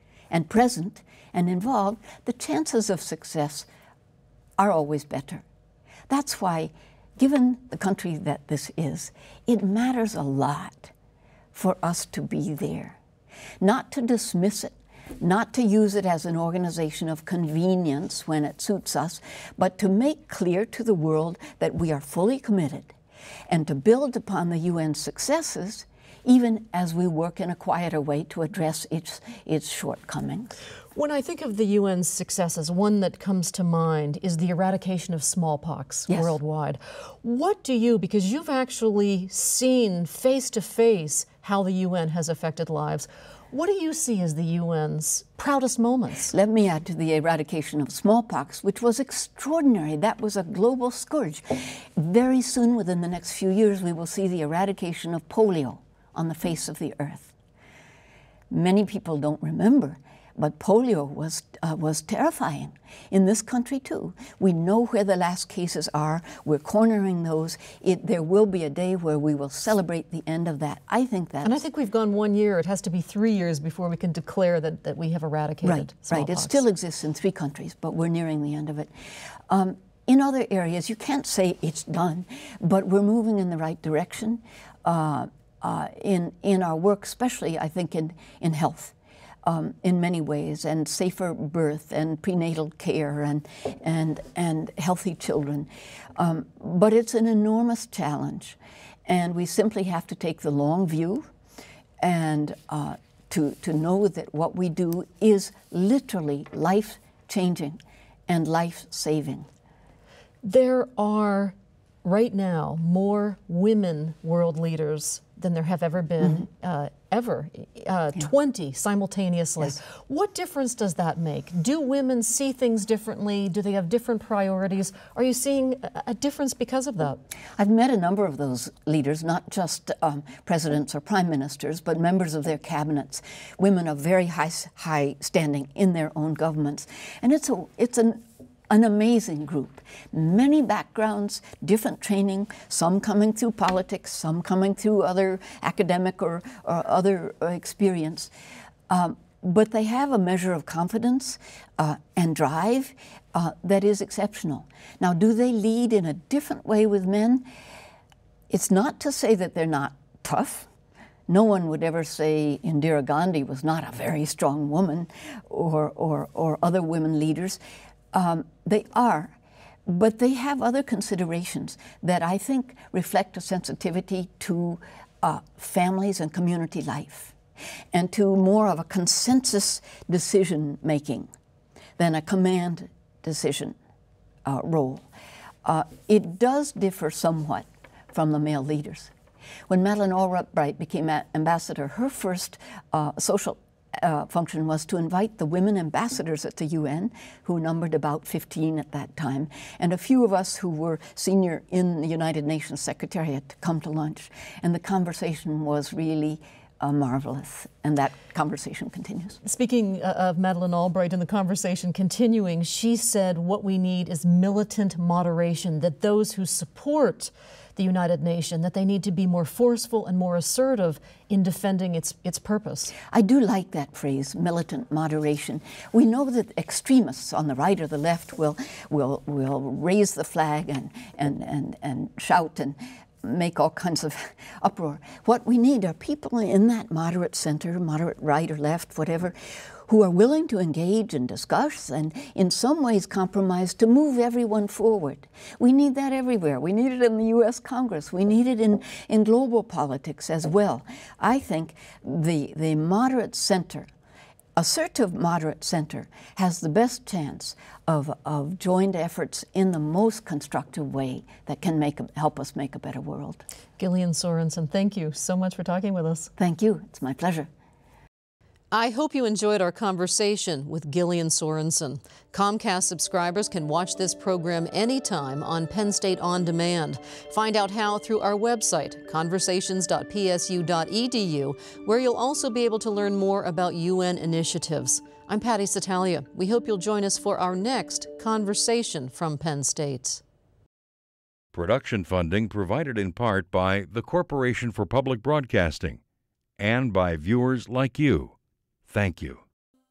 and present and involved, the chances of success are always better. That's why, given the country that this is, it matters a lot for us to be there. Not to dismiss it, not to use it as an organization of convenience when it suits us, but to make clear to the world that we are fully committed and to build upon the UN successes even as we work in a quieter way to address its, its shortcomings. When I think of the UN's successes, one that comes to mind is the eradication of smallpox yes. worldwide. What do you, because you've actually seen face to face how the UN has affected lives, what do you see as the UN's proudest moments? Let me add to the eradication of smallpox, which was extraordinary. That was a global scourge. Very soon, within the next few years, we will see the eradication of polio on the face of the earth. Many people don't remember but polio was, uh, was terrifying in this country too. We know where the last cases are. We're cornering those. It, there will be a day where we will celebrate the end of that. I think that. And I think we've gone one year. It has to be three years before we can declare that, that we have eradicated right, smallpox. Right. It still exists in three countries, but we're nearing the end of it. Um, in other areas, you can't say it's done, but we're moving in the right direction. Uh, uh, in in our work, especially I think in in health um, in many ways, and safer birth and prenatal care and, and, and healthy children. Um, but it's an enormous challenge, and we simply have to take the long view and uh, to, to know that what we do is literally life changing and life saving. There are right now more women world leaders than there have ever been mm -hmm. uh, ever, uh, yeah. 20 simultaneously. Yes. What difference does that make? Do women see things differently? Do they have different priorities? Are you seeing a, difference because of that? I've met a number of those leaders, not just um, presidents or prime ministers, but members of their cabinets, women of very high, high standing in their own governments. And it's, a, it's an an amazing group. Many backgrounds, different training, some coming through politics, some coming through other academic or, or other uh, experience. Um, but they have a measure of confidence uh, and drive uh, that is exceptional. Now, do they lead in a different way with men? It's not to say that they're not tough. No one would ever say Indira Gandhi was not a very strong woman or, or, or other women leaders. Um, they are, but they have other considerations that I think reflect a sensitivity to uh, families and community life and to more of a consensus decision making. than a command decision uh, role. Uh, it does differ somewhat from the male leaders. When Madeleine Albright became ambassador, her first uh, social uh, function was to invite the women ambassadors at the UN, who numbered about 15 at that time, and a few of us who were senior in the United Nations Secretariat to come to lunch. And the conversation was really uh, marvelous, and that conversation continues. Speaking uh, of Madeleine Albright and the conversation continuing, she said what we need is militant moderation, that those who support the United Nations, that they need to be more forceful and more assertive in defending its, its purpose. I do like that phrase, militant moderation. We know that extremists on the right or the left will, will, will raise the flag and, and, and, and shout and make all kinds of uproar. What we need are people in that moderate center, moderate right or left, whatever, who are willing to engage and discuss and in some ways compromise to move everyone forward. We need that everywhere. We need it in the US Congress. We need it in, in global politics as well. I think the, the moderate center assertive moderate center has the best chance of, of joined efforts in the most constructive way that can make a, help us make a better world. Gillian Sorensen, thank you so much for talking with us. Thank you. It's my pleasure. I hope you enjoyed our conversation with Gillian Sorensen. Comcast subscribers can watch this program anytime on Penn State On Demand. Find out how through our website, conversations.psu.edu, where you'll also be able to learn more about UN initiatives. I'm Patty Satalia. We hope you'll join us for our next Conversation from Penn State. Production funding provided in part by the Corporation for Public Broadcasting and by viewers like you. Thank you.